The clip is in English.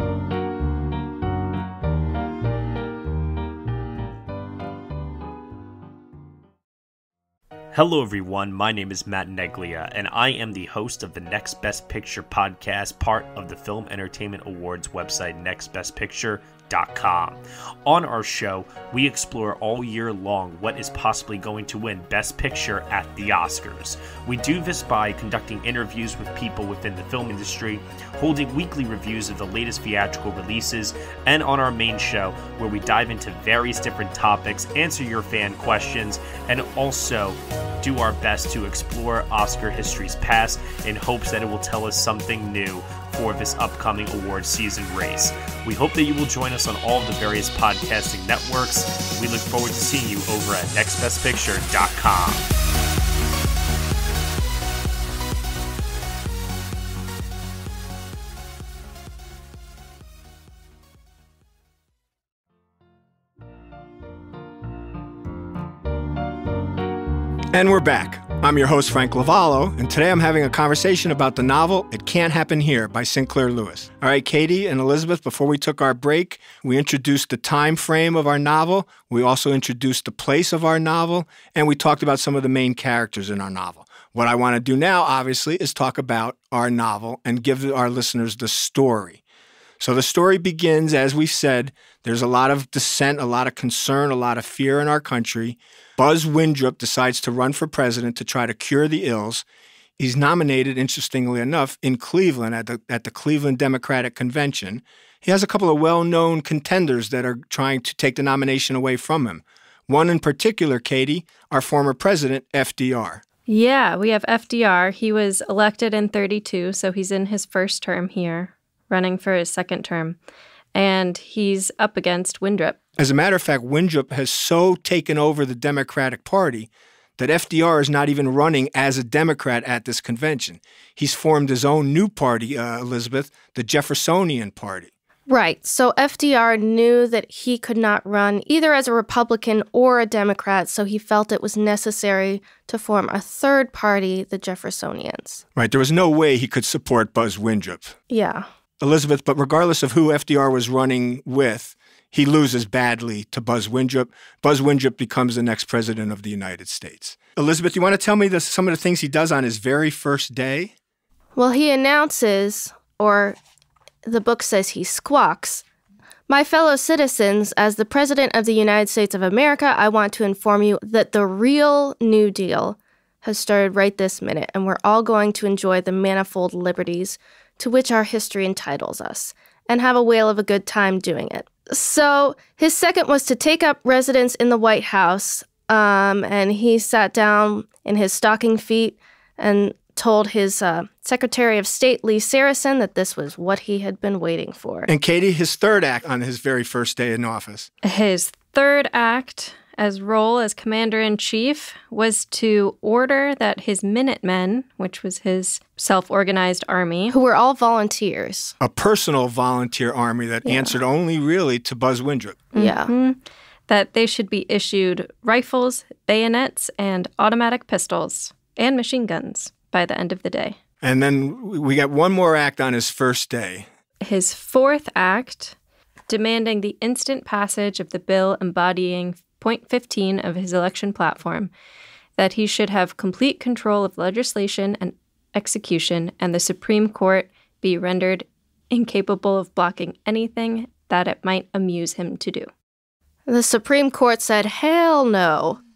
Hello, everyone. My name is Matt Neglia, and I am the host of the Next Best Picture podcast, part of the Film Entertainment Awards website, nextbestpicture.com. On our show, we explore all year long what is possibly going to win Best Picture at the Oscars. We do this by conducting interviews with people within the film industry, holding weekly reviews of the latest theatrical releases, and on our main show, where we dive into various different topics, answer your fan questions, and also do our best to explore Oscar history's past in hopes that it will tell us something new for this upcoming award season race. We hope that you will join us on all of the various podcasting networks. We look forward to seeing you over at nextbestpicture.com. And we're back. I'm your host, Frank Lavallo, and today I'm having a conversation about the novel It Can't Happen Here by Sinclair Lewis. All right, Katie and Elizabeth, before we took our break, we introduced the time frame of our novel. We also introduced the place of our novel, and we talked about some of the main characters in our novel. What I want to do now, obviously, is talk about our novel and give our listeners the story. So the story begins, as we said, there's a lot of dissent, a lot of concern, a lot of fear in our country. Buzz Windrip decides to run for president to try to cure the ills. He's nominated, interestingly enough, in Cleveland at the, at the Cleveland Democratic Convention. He has a couple of well known contenders that are trying to take the nomination away from him. One in particular, Katie, our former president, FDR. Yeah, we have FDR. He was elected in 32, so he's in his first term here, running for his second term. And he's up against Windrip. As a matter of fact, Windrip has so taken over the Democratic Party that FDR is not even running as a Democrat at this convention. He's formed his own new party, uh, Elizabeth, the Jeffersonian Party. Right. So FDR knew that he could not run either as a Republican or a Democrat, so he felt it was necessary to form a third party, the Jeffersonians. Right? There was no way he could support Buzz Windrip. Yeah. Elizabeth, but regardless of who FDR was running with, he loses badly to Buzz Windrip. Buzz Windrip becomes the next president of the United States. Elizabeth, you want to tell me the, some of the things he does on his very first day? Well, he announces, or the book says he squawks, My fellow citizens, as the President of the United States of America, I want to inform you that the real New Deal has started right this minute, and we're all going to enjoy the manifold liberties to which our history entitles us, and have a whale of a good time doing it. So, his second was to take up residence in the White House, um, and he sat down in his stocking feet and told his uh, Secretary of State, Lee Sarason, that this was what he had been waiting for. And Katie, his third act on his very first day in office. His third act as role as commander in chief was to order that his Minutemen, which was his self organized army, who were all volunteers, a personal volunteer army that yeah. answered only really to Buzz Windrip. Yeah. Mm-hmm. That they should be issued rifles, bayonets, and automatic pistols and machine guns by the end of the day. And then we got one more act on his first day. His fourth act, demanding the instant passage of the bill embodying point 15 of his election platform, that he should have complete control of legislation and execution, and the Supreme Court be rendered incapable of blocking anything that it might amuse him to do. The Supreme Court said, hell no.